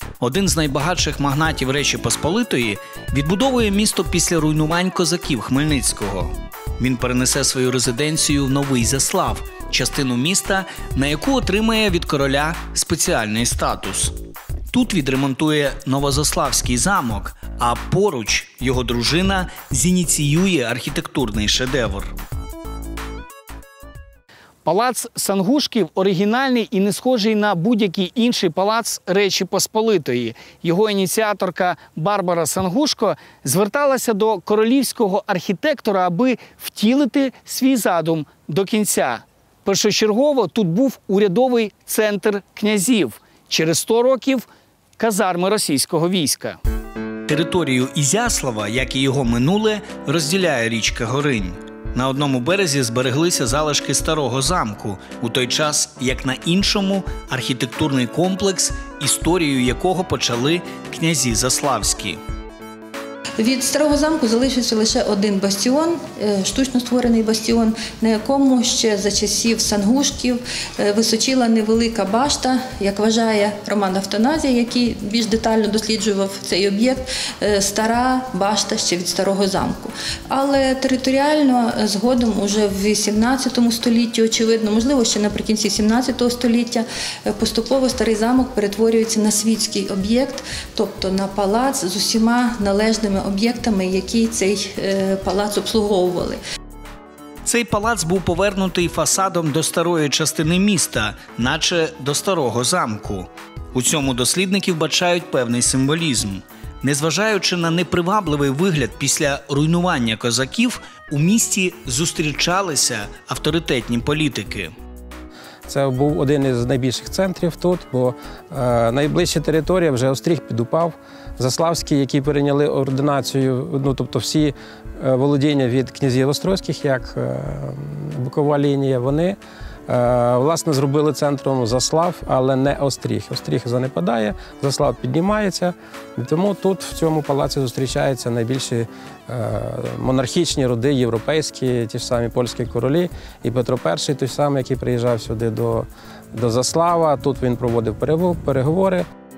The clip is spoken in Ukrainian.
Один з найбагатших магнатів Речі Посполитої відбудовує місто після руйнувань козаків Хмельницького. Він перенесе свою резиденцію в Новий Заслав, частину міста, на яку отримає від короля спеціальний статус. Тут відремонтує Новозаславський замок, а поруч його дружина зініціює архітектурний шедевр. Палац Сангушків оригінальний і не схожий на будь-який інший палац Речі Посполитої. Його ініціаторка Барбара Сангушко зверталася до королівського архітектора, аби втілити свій задум до кінця. Першочергово тут був урядовий центр князів. Через 100 років казарми російського війська. Територію Ізяслава, як і його минуле, розділяє річка Горинь. На одному березі збереглися залишки старого замку, у той час як на іншому архітектурний комплекс, історію якого почали князі Заславські. Від старого замку залишився лише один бастіон, е, штучно створений бастіон, на якому ще за часів сангушків е, височила невелика башта, як вважає Роман Автоназія, який більш детально досліджував цей об'єкт. е, Стара башта ще від старого замку. Але територіально згодом, уже в 18 столітті, очевидно, можливо, ще наприкінці 17 століття, поступово старий замок перетворюється на світський об'єкт, тобто на палац з усіма належними об'єктами, які цей е, палац обслуговували. Цей палац був повернутий фасадом до старої частини міста, наче до старого замку. У цьому дослідники вбачають певний символізм. Незважаючи на непривабливий вигляд після руйнування козаків, у місті зустрічалися авторитетні політики. Це був один із найбільших центрів тут, бо е, найближча територія вже Остріг підупав. Заславські, які перейняли ординацію, ну тобто всі е, володіння від князів Острозьких, як е, бокова лінія, вони е, власне зробили центром Заслав, але не Остріг. Остріг занепадає, Заслав піднімається. Тому тут в цьому палаці зустрічаються найбільші монархічні роди, європейські, ті ж самі польські королі. І Петро І, той самий, який приїжджав сюди до, до Заслава. Тут він проводив переговори.